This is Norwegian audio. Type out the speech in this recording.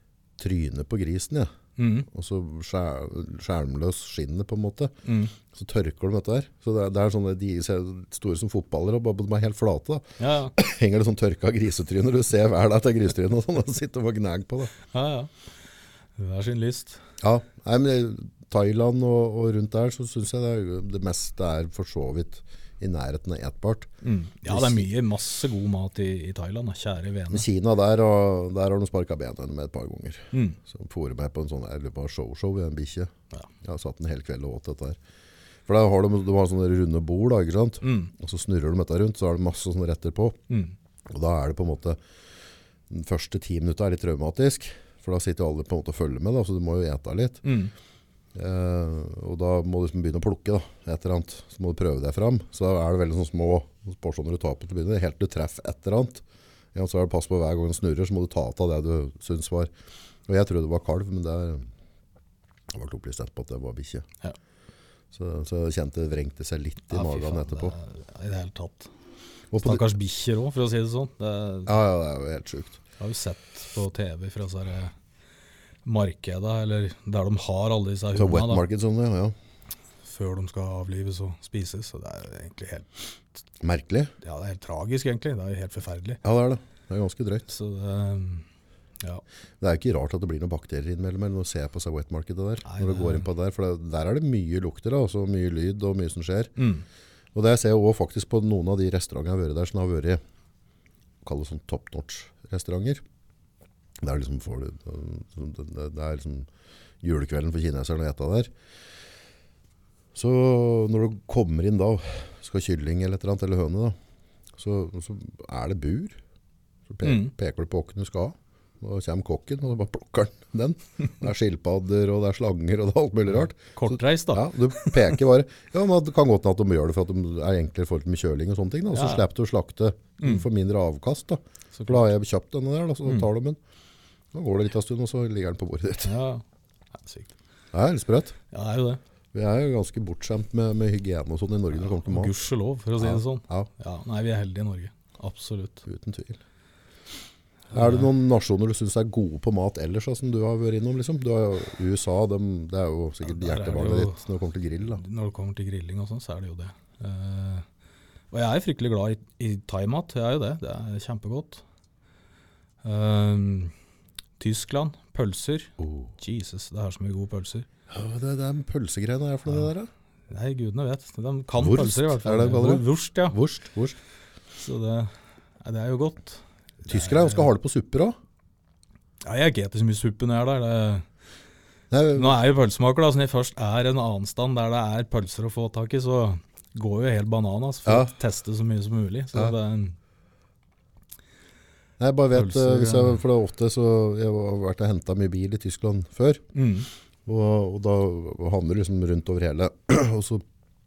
trynet på grisen, ja. Mhm, og så skjær, skjermløs skinnet, på en måte. mhm. Så tørker de dette her. Så det er, det er sånne de ser store som fotballer, og bare, de er helt flate. da. ja, ja. Henger det sånn tørka grisetryner, du ser hver dag til grisetrynet, og sånn, og sitter og gnag på det. ja, ja. Hver sin lyst. Ja, nei, men det- Thailand og, og rundt der, så syns jeg det, er, jo- det meste er for så vidt i nærheten av etbart. Mm. Ja, det er mye, masse god mat i, i Thailand, da. kjære vene. Men Kina der, og der har de sparka bena med et par ganger. Mm. Så de fôrer meg på en sånn jeg lurer på, show-show i en bikkje. Ja. Jeg har satt en hel kveld og åt dette her. For da har de, de har sånne runde bord, da, ikke sant? og så snurrer de dette rundt, så har de masse sånne retter på. Mm. Og da er det på en måte Den første ti minutta er litt traumatisk, for da sitter jo alle på en måte og følger med, da, så du må jo ete litt. Mm. Eh, og da må du liksom begynne å plukke, da, et eller annet. Så må du prøve deg fram. Så da er det veldig sånn små porsjoner du tar på til å begynne, helt til du treffer et eller annet. Ja, så er det pass på hver gang den snurrer, så må du ta ut av det du syns var Og jeg trodde det var kalv, men det er- jeg ble opplyst etterpå at det var bikkje. Ja. Så, så jeg kjente det vrengte seg litt i Ja, fy magen faen, etterpå. Det er, I det hele tatt. Og på det, Stakkars bikkjer òg, for å si det sånn. Det er, ja, ja, det er jo helt sjukt. jeg har jo sett på TV fra så her markeda, eller der de har alle disse Så wet hundene, da, market sånn, ja. ja. før de skal avlives og spises. Så det er jo egentlig helt, Merkelig. ja, det er helt tragisk, egentlig. Det er jo helt forferdelig. Ja, det er det. Det er ganske drøyt. Så det Ja. Det er ikke rart at det blir noen bakterier innimellom eller når du ser på seg wet marketet der. Nei, når du det- går inn på der, For det, der er det mye lukter, da, altså mye lyd og mye som skjer. Mm. Og det ser jeg også faktisk på noen av de restaurantene jeg har vært der, som har vært kall det sånn top notch-restauranter. Det er liksom for, det, det, det er liksom julekvelden for kineserne å ete der. Så når du kommer inn da, skal ha kylling eller et eller annet, eller høne da, så, så er det bur. Så pe Mm. peker du på åkken du skal ha. Da kommer kokken, og så bare plukker han den. Det er skilpadder, og det er slanger, og det er alt mulig rart. Kortreist, da. Ja, du peker bare Ja, men det kan godt hende at de gjør det for at de er enklere i forhold til med kjøling og sånne ting. Da. Så Ja. Mm. slipper du å slakte Du får mindre avkast. Da. Så Mm. For da har jeg kjøpt denne der, da, så tar du den. Da går det litt av stund, og så ligger den på bordet ditt. Ja, det er sykt. Det er litt sprøtt. Ja, det er jo det. Vi er jo ganske bortskjemt med, med hygiene og sånn i Norge når det kommer til mat. Gudskjelov, for å si det sånn. Ja, Ja, nei, vi er heldige i Norge. Absolutt. uten tvil. Er det noen nasjoner du syns er gode på mat ellers, da, som du har vært innom? Liksom? Du har jo USA, dem, det er jo sikkert Ja, der er det hjertebarnet jo- ditt når det kommer til grill. Da. Når det kommer til grilling og sånn, så er det jo det. Eh, og jeg er fryktelig glad i, i thaimat, jeg er jo det. Det er kjempegodt. Eh, Tyskland, pølser. Jesus, det er så mye gode pølser. Ja, det, det er pølsegreiene her for noe det der, da. Nei, gudene vet. De kan Wurst, pølser i hvert fall. er det det kaller det? Wurst, ja. Vorst, vorst. Så det, ja, det er jo godt. Tyskere er ganske harde på supper òg. Ja, jeg er ikke så mye suppe når jeg er der. Det, Nei, Nå er jo pølsemaker, da, så når jeg først er en annen stand der det er pølser å få tak i, så går jo helt bananas for Ja. å teste så mye som mulig. Så Ja. det er en, jeg bare vet, Pølser, eh, hvis jeg, for det er ofte så Jeg har vært og henta mye bil i Tyskland før, mm, og, og da havner du liksom rundt over hele. og så